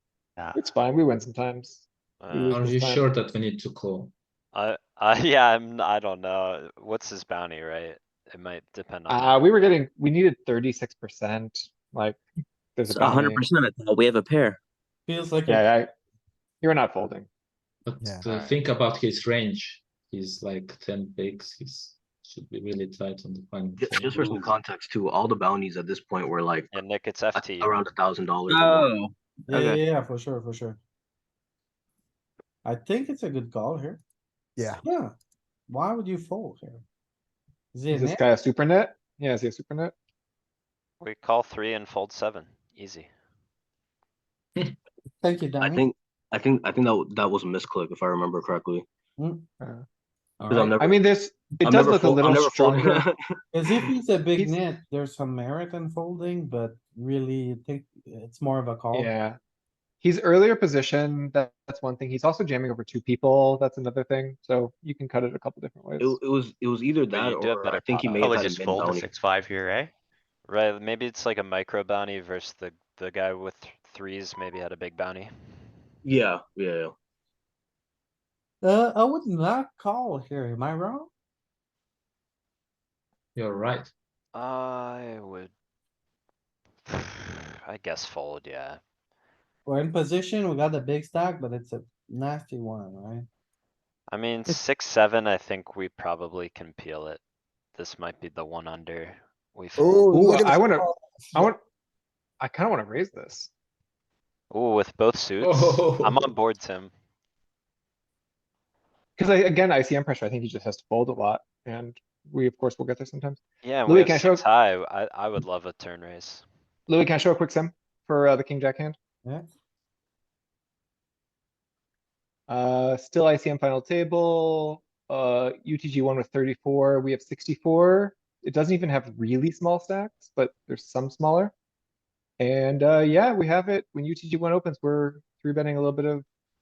Yeah. It's fine, we win sometimes. Uh, Are you sure that we need to call? I, I, yeah, I'm, I don't know. What's his bounty, right? It might depend Uh, on. we were getting, we needed thirty-six percent, like, there's It's a hundred bounty. percent. We have a pair. Feels like, a- Yeah, I, you're not folding. But Yeah. uh, think about his range. He's like ten bigs. He's should be really tight on the final. Ju- table. Just for some context too, all the bounties at this point were like And Nick, it's a- FT. around a thousand dollars. Oh, yeah, yeah, Okay. yeah, for sure, for sure. I think it's a good call here. Yeah, Yeah, why would you fold here? Is Is it this net? guy a super net? Yeah, is he a super net? We call three and fold seven. Easy. Thank you, I Danny. think, I think, I think that, w- that was a misclick if I remember correctly. Alright. Because I'm never- I mean, this, Mm. it I'm does never look a fol- I'm little never folding. stronger. As if it's a big He's- net, there's some merit in folding, but really I think it's more of a call. Yeah. He's earlier position, that, that's one thing. He's also jamming over two people, that's another thing, so you can cut it a couple different ways. It, it was, it was either that you do have or better I think he product. may have Probably had just a mid fold to bounty. six, five here, eh? Right, maybe it's like a micro bounty versus the, the guy with th- threes maybe had a big bounty. Yeah, yeah, yeah. Uh, I would not call here, am I wrong? You're right. I would. I guess fold, yeah. We're in position, we got a big stack, but it's a nasty one, right? I mean, six, seven, I think we probably can peel it. This might be the one under. We fold. Ooh, Ooh, look at I this wanna, call. I want, I kinda wanna raise this. Ooh, with both suits. Oh. I'm on board, Tim. Cause I, again, ICM pressure, I think he just has to fold a lot, and we, of course, will get there sometimes. Yeah, and Louis, we can I have show- six high. I, I would love a turn raise. Louis, can I show a quick sim for, uh, the king jack hand? Yeah. Uh, still ICM final table, uh, UTG one with thirty-four, we have sixty-four. It doesn't even have really small stacks, but there's some smaller. And, uh, yeah, we have it. When UTG one opens, we're three betting a little bit of